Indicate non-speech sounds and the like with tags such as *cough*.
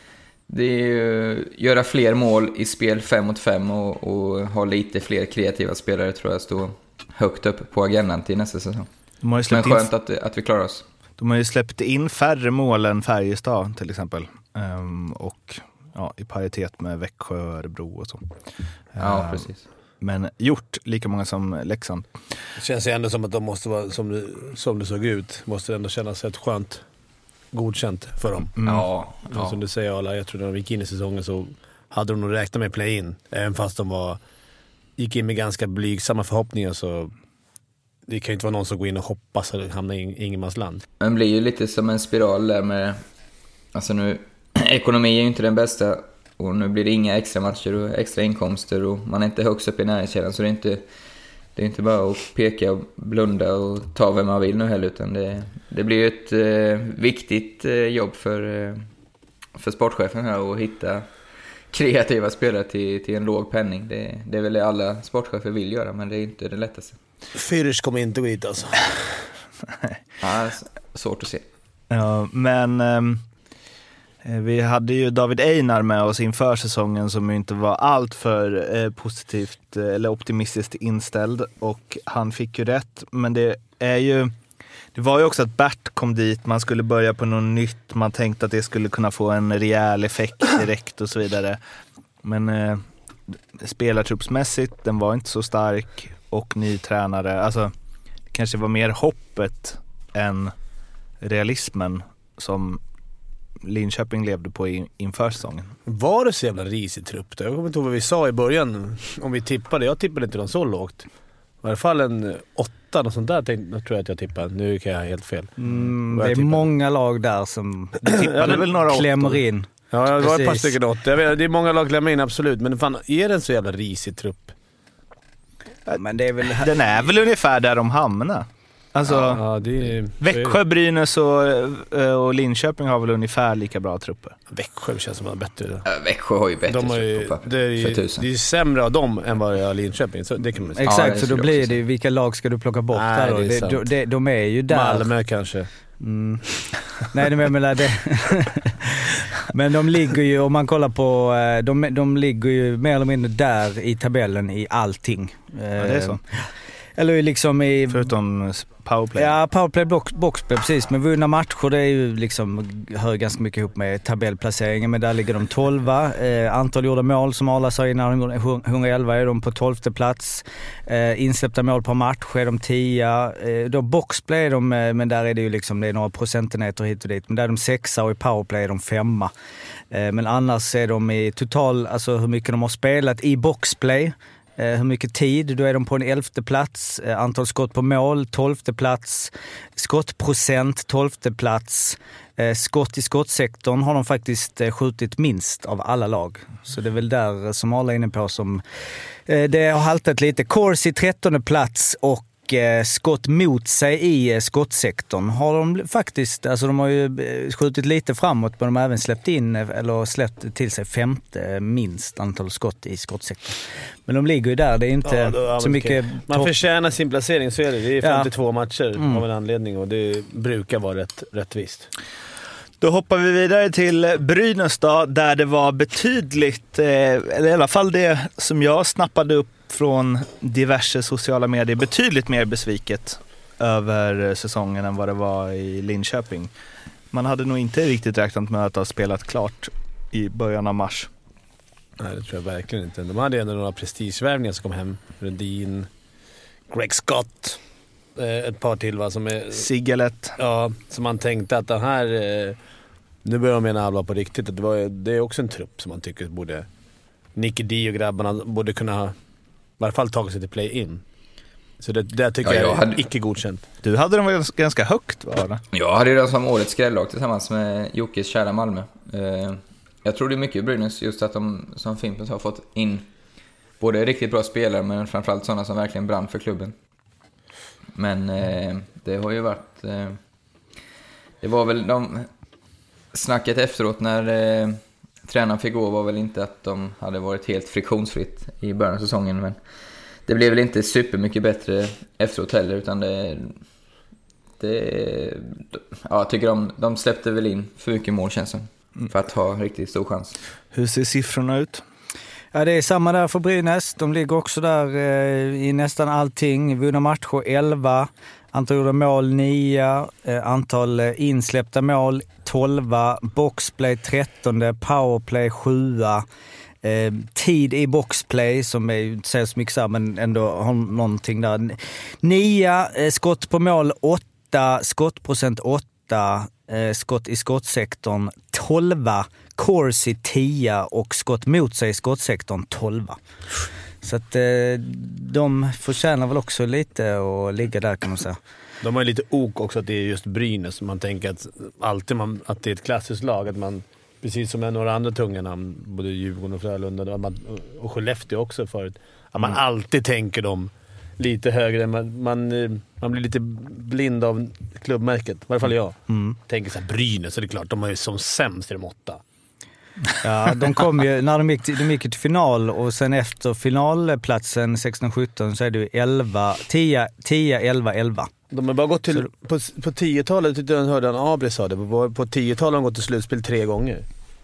Det är ju göra fler mål i spel 5 mot 5 och, och ha lite fler kreativa spelare tror jag står högt upp på agendan till nästa säsong. Men skönt att, att vi klarar oss. De har ju släppt in färre mål än Färjestad till exempel. Ehm, och ja, i paritet med Växjö, Örebro och så. Ja, Ehm, precis. Men gjort lika många som Leksand. Det känns ju ändå som att de måste vara, som det, som det såg ut, måste det ändå kännas rätt skönt godkänt för dem. Ja, Ja. ja. Som du säger Arla, jag tror när de gick in i säsongen så hade de nog räknat med play-in. Även fast de var, gick in med ganska blygsamma förhoppningar så det kan ju inte vara någon som går in och hoppas att hamna i ingenmansland. Men blir ju lite som en spiral där med... Alltså nu, *clears throat* ekonomi är ju inte den bästa och nu blir det inga extra matcher och extra inkomster och man är inte högst upp i näringskedjan så det är inte... Det är inte bara att peka och blunda och ta vem man vill nu heller utan det, det blir ju ett eh, viktigt eh, jobb för, eh, för sportchefen här att hitta kreativa spelare till, till en låg penning. Det, det är väl det alla sportchefer vill göra men det är inte det lättaste. Fyrsch kommer inte gå hit alltså. *laughs* Ja, svårt att se. Ja, men ehm, eh, vi hade ju David Einar med oss inför säsongen som ju inte var allt för eh, positivt eh, eller optimistiskt inställd och han fick ju rätt. Men det är ju, det var ju också att Bert kom dit, man skulle börja på något nytt, man tänkte att det skulle kunna få en rejäl effekt *coughs* direkt och så vidare. Men eh, spelartruppsmässigt, den var inte så stark och ny tränare, alltså det kanske var mer hoppet än realismen som Linköping levde på in, inför säsongen. Var det så jävla risig trupp då? Jag kommer inte ihåg vad vi sa i början. Om vi tippade. Jag tippade inte dem så lågt. I alla fall en åtta, något sånt där tänkte, tror jag att jag tippade. Nu kan jag helt fel. Mm, det är tippar. många lag där som *clears throat* tippade väl några klämmer åttor. in. Ja, det var ett par stycken åtta. Jag vet, Det är många lag klämmer in, absolut. Men fan, är det en så jävla risig trupp? Men det är väl... Den är väl ungefär där de hamnar. Alltså, Ja, det är... Växjö, Brynäs och, eh, och Linköping har väl ungefär lika bra trupper. Växjö känns som att de har bättre. Ja, Växjö har ju bättre De har ju, trupp på pappret, det, är ju, det är ju sämre av dem än vad det är Linköping. Så det kan man säga. Ja, Exakt, det så då blir det ju, vilka lag ska du plocka bort Nej, där då? det är Det, de, de, de är ju där. Malmö kanske. Mm. *laughs* Nej, men jag menar det. *laughs* men de ligger ju, om man kollar på, eh, de, de ligger ju mer eller mindre där i tabellen i allting. Ja, det är så. Eller liksom i... Förutom powerplay. Ja, powerplay, box, boxplay, precis. Men vunna matcher, det är ju liksom, hör ganska mycket ihop med tabellplaceringen. Men där ligger de 12 eh, Antal gjorda mål, som Arla sa innan, 111 är de på 12 plats. Eh, insläppta mål per match är de 10 eh, Då boxplay är de, eh, men där är det ju liksom, det är några procentenheter hit och dit. Men där är de sexa och i powerplay är de femma. Eh, men annars är de i total, alltså hur mycket de har spelat i boxplay. Eh, hur mycket tid? Då är de på en elfte plats. Eh, antal skott på mål, tolfte plats. Skottprocent, tolfte plats. Eh, skott i skottsektorn har de faktiskt skjutit minst av alla lag. Så det är väl där som alla är inne på som det har haltat lite. Corsi trettonde plats och eh, skott mot sig i eh, skottsektorn har de faktiskt, alltså de har ju eh, skjutit lite framåt men de har även släppt in, eller släppt till sig femte minst antal skott i skottsektorn. Men de ligger ju där, det är inte Ja, då- ja, så mycket okej. Man förtjänar sin placering, så är det. Det är Ja. 52 matcher Mm. av en anledning och det brukar vara rätt, rättvist. Då hoppar vi vidare till Brynäs då, där det var betydligt, eller i alla fall det som jag snappade upp från diverse sociala medier betydligt mer besviket över säsongen än vad det var i Linköping. Man hade nog inte riktigt räknat med att ha spelat klart i början av mars. Nej, det tror jag verkligen inte. De hade ändå några prestigevärvningar som kom hem. Rundin, Greg Scott, eh, ett par till va, som är... Sigalet. Ja, som man tänkte att den här... eh, Nu börjar de mena allvar på riktigt. Det, var, det är också en trupp som man tycker borde... Nicky D och grabbarna borde kunna i varje fall ta sig till play-in. Så det, det tycker Ja, jag jag är hade- icke godkänt. Du hade dem väl ganska högt va? eller? Jag hade dem som årets skrällag tillsammans med Jockes kära Malmö. Eh, Jag tror det är mycket Brynäs, just att de, som Fimpen sa, har fått in både riktigt bra spelare, men framförallt sådana som verkligen brann för klubben. Men eh, det har ju varit... Eh, det var väl de... Snacket efteråt när tränaren fick gå var väl inte att de hade varit helt friktionsfritt i början av säsongen, men det blev väl inte supermycket bättre efteråt heller, utan det... det ja, jag tycker de, de släppte väl in för mycket mål känns det som, för att ha riktigt stor chans. Hur ser siffrorna ut? Ja, det är samma där för Brynäs. De ligger också där eh, i nästan allting. Vunna matcher 11, Eh, antal gjorda mål 9, antal insläppta mål 12, boxplay 13, powerplay 7, eh, tid i boxplay som är, inte säger så mycket så här, men ändå har någonting där. 9, eh, skott på mål 8, skottprocent 8, eh, skott i skottsektorn 12, Corsi 10 och skott mot sig i skottsektorn 12. Så att eh, de förtjänar väl också lite att ligga där kan man säga. De har ju lite ok också att det är just Brynäs. Man tänker att alltid man, att det är ett klassiskt lag. Att man, precis som med några andra tunga namn, både Djurgården och Frölunda och Skellefteå också förut. Att man alltid tänker dem lite högre. Man, man, eh, man blir lite blind av klubbmärket. I varje fall jag. Tänker såhär, Brynäs, så det är klart, de är ju som sämst i de åtta. Ja, de kom ju, när de gick, till, de gick till final och sen efter finalplatsen 16-17 så är det ju 11, 10, 10 11, 11. De har bara gått till... På, på 10-talet, tyckte jag hörde han Abri sa det, på, på 10-talet har de gått till slutspel tre gånger.